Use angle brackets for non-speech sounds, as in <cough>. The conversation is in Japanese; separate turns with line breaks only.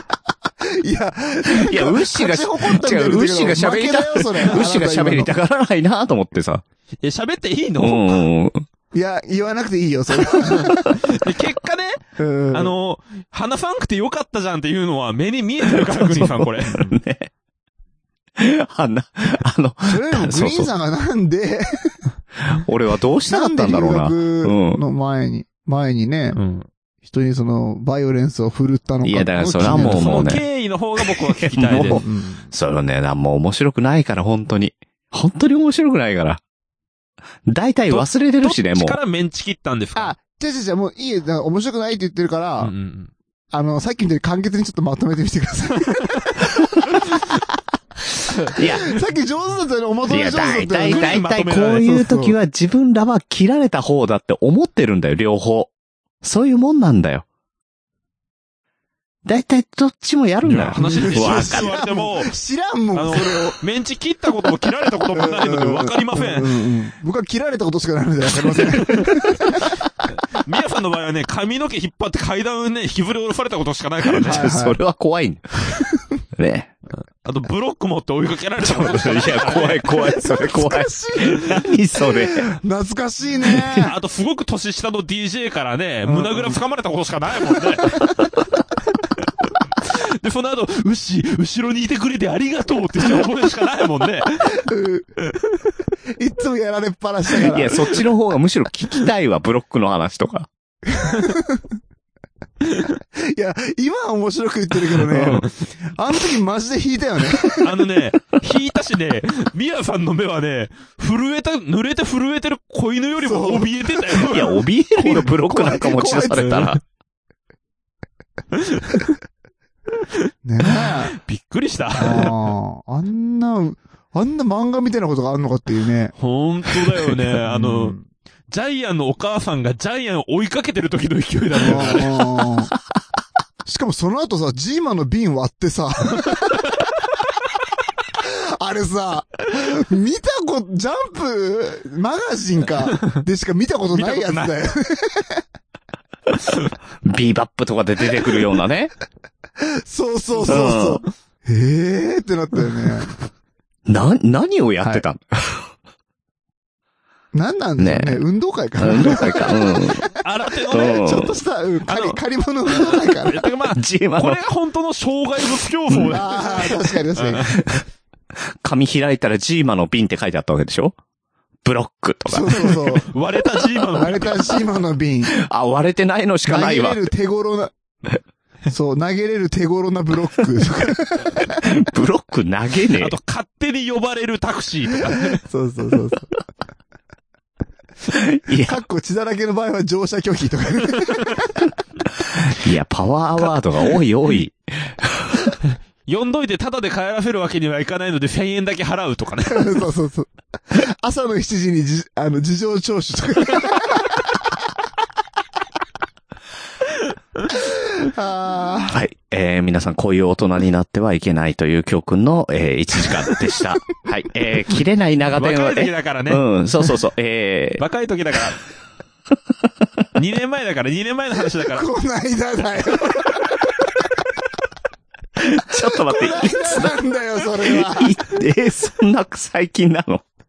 いや、
いや、ウッシーが、
勝ち誇ったみたいな
違う、ウッシーが喋りた
負けだよそれ、
ウ <laughs> ッシーが喋りたがらないなと思ってさ。
え、喋っていいの、
うんうんうん。
いや、言わなくていいよ、
<laughs>
それは。
で結果ね、
うん
あ、の、話さんくてよかったじゃんっていうのは目に見えてるから、グリーンさんこれ。
あんな、あの、<laughs>
それよりもグリーンさんがなんで、
俺はどうしたかったんだろうな。
んで留
うん
学の前に、前にね、
うん。
人にその、バイオレンスを振るったのか。
いや、だからそれは
も
も
う
う
そ
もう
の
ね、
経緯の方が僕は聞きたいで
も
す
う。それね、なんも面白くないから、本当に。本当に面白くないから。大体忘れて
ど
る
っ
しね、
ち
もう
か。らメンチ切ったんです
あ
か、
違う違う違う、もういいよ、だから面白くないって言ってるから、
うんうん
あの、さっきみたいに簡潔にちょっとまとめてみてください。
いや、
さっき上手だったよね、おまと
いや、
め上手だった
だ
よ
いたい、
ね。
だいたいこういう時は自分らは切られた方だって思ってるんだよ、両方。そういうもんなんだよ。だいたいどっちもやるん
い
だ
や
よ。
話に集
わ
中
か
して言われても、
知らんもん、
あの
それを。
メンチ切ったことも切られたこともないので分かりませ。
うんうううん僕は切られたことしかないのでわかりません。
みやさんの場合はね、髪の毛引っ張って階段をね、引きずり下ろされたことしかないからね。
は
<laughs>
い
それは怖いんだよ。ね。
あと、ブロック持って追いかけられたことしかない。
いや、怖い怖い、それ怖い。何それ。
懐かしいね。
<laughs> あと、すごく年下の DJ からね、胸ぐら掴まれたことしかないもん
<laughs>
ね。で、その後、うし、後ろにいてくれてありがとうってしか覚えしかないもんね。
いっつもやられっぱなしだか
い
ら。
や、そっちの方がむしろ聞きたいわ、ブロックの話とか。
いや、今は面白く言ってるけどね。あの時マジで引いたよね。
あのね、引いたしね、みやさんの目はね、震えた、濡れて震えてる子犬よりも怯えてたよ。
いや、怯えるよ、ブロックなんか持ち出されたら。
ねえ。
びっくりした。
あーあんな、あんな漫画みたいなことがあんのかっていうね。
ほんとだよね。あ
う
の、
ん
ジャイアンのお母さんがジャイアンを追いかけてる時の勢いだね。
あーしかもその後さ、ジーマの瓶割ってさ、あれさ、見たこと、ジャンプ、マガジンか、でしか見たことないやつだよ。
ビーバップとかで出てくるようなね。
そうそうそうそう。へーってなったよね。
な、何をやってたの、
なんなんだろうね。
ね
運動会かな
運動会か。 <laughs> う
新手の
ん。
ね、
うん
ちょっとした、うん、借
あ
り、
の。
借り物運動会かな
<laughs> てかまあ、
ジーマ
これ
の
が本当の障害物競争だよ。
ああ、確かに確かに。
紙開いたらジーマの瓶って書いてあったわけでしょブロックと
そ
か。
うそうそう。
割れたジーマの
割れたシマの瓶。
あ、割れてないのしか
投
な
げ
いわ
れ。る手頃 <laughs> な、そう、投げれる手頃なブロックとか。
ブロック投げね
あと、勝手に呼ばれるタクシーとか。
<laughs>
<laughs> そうそう <laughs> そうそう。
え。いや
か、っこ血だらけの場合は乗車拒否とかね。
いや、パワーワードが多い多い。
呼んどいてタダで帰らせるわけにはいかないので1000円だけ払うとか
<laughs>
ね。
<laughs> そうそうそう。朝の7時にじ、あの、事情聴取 <laughs> とか。あ
はい。えー、皆さん、こういう大人になってはいけないという教訓の、えー、1時間
<laughs>
でした。はい。えー、切れない長電
若
話
い時
で。
だからね。
うん、そうそうそう。えー、
若い時だ
<laughs>
から。2年前だから、2年前の話だか
あ、
ら。
こないだだよ。こ
<laughs>
ちょっと待って、
ないだなんだよ、それは。
<laughs> いえー、そんな最近なの